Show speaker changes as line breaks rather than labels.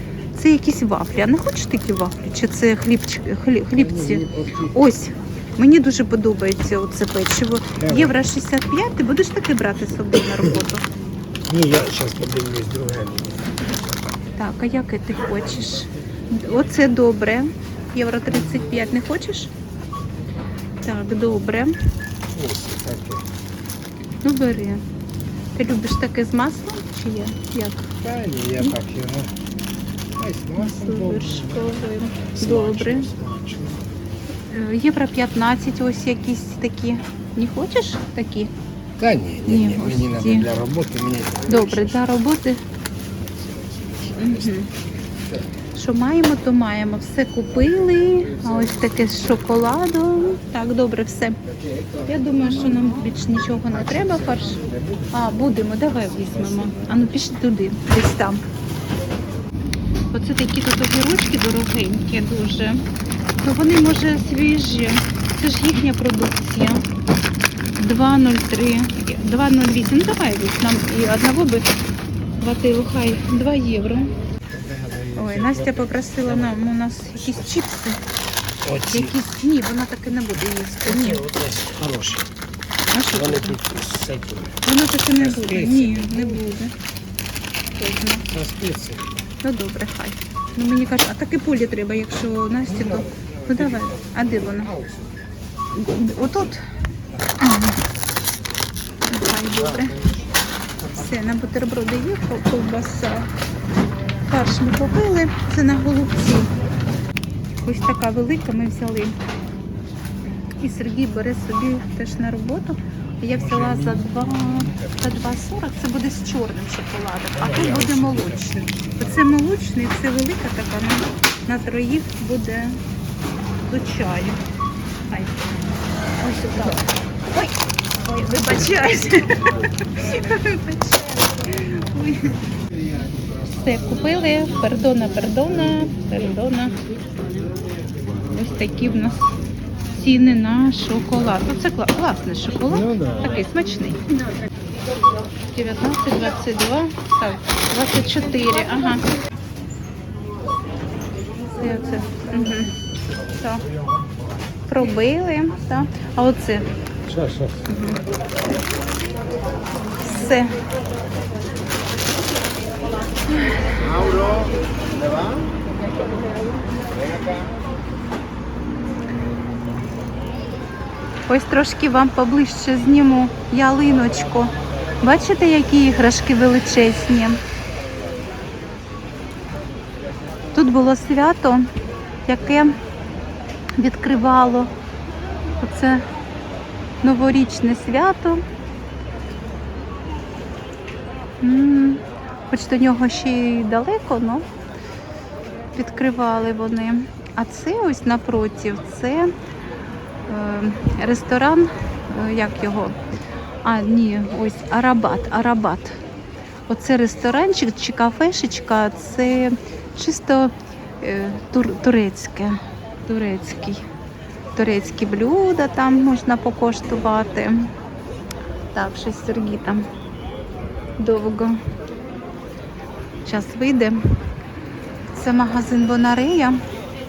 Це якісь вафлі. А не хочеш такі вафлі? Чи це хлібці? Ось. Мені дуже подобається оце печиво. Євро 65, ти будеш таке брати з собою на роботу?
Ні, я зараз подивлюсь друге.
Так, а яке ти хочеш? Оце добре. Євро 35 не хочеш? Так, добре. Ну бери. Ти любиш таке з маслом чи є? Як?
Та ні, я так його. Ай, з добре.
Е, Євро 15 ось якісь такі. Не хочеш такі?
Та ні, ні,
Ні,
ні, мені треба для роботи, мені
Добре, для роботи. Що маємо, то маємо. Все купили. А ось таке з шоколадом. Так, добре, все. Я думаю, що нам більш нічого не треба. Фарш. А, будемо, давай візьмемо. А ну пішли туди, десь там. Оце такі тут огірочки дорогенькі дуже. То вони може свіжі. Це ж їхня продукція. 2,03, 2,08. Ну давай ось нам і одного би хватило, хай 2 євро. Ой, Настя попросила нам у нас якісь чіпси.
Оці.
Якісь ні, вона таки не буде їсти. Ні.
Хороші.
А що
Вони тут з цим.
Вона таки не буде. Ні, не буде. Точно.
На спеці.
Ну добре, хай. Ну мені кажуть, а таки полі треба, якщо Насті, то ну давай. А де вона? Отут. Ага. Хай добре. Все, на бутерброди є ковбаса. Фарш ми купили, це на голубці. Ось така велика ми взяли. І Сергій бере собі теж на роботу. Я взяла за 2, за 2,40, це буде з чорним шоколадом, а тут буде молочний. Оце молочний, це велика така, на троїх буде до чаю. Ай. Ось так. Ой, вибачаюсь. Все, купили. Пердона, пердона, пердона. Ось такі в нас ціни на шоколад. Ну, це класний шоколад.
Ну.
Такий смачний. 19, 22, так, 24, ага. Це оце. Угу. Так. Пробили, так. А оце
Що, що?
все.
Mauro.
Ось трошки вам поближче зніму ялиночку. Бачите, які іграшки величезні? Тут було свято, яке відкривало оце новорічне свято. Хоч до нього ще й далеко, але відкривали вони. А це ось напротив, це е, ресторан, е, як його? А, ні, ось Арабат, Арабат. Оце ресторанчик чи кафешечка, це чисто е, тур, турецьке. Турецький. Турецькі блюда там можна покоштувати. Так, щось Сергій там довго. Зараз вийде. Це магазин Бонарея.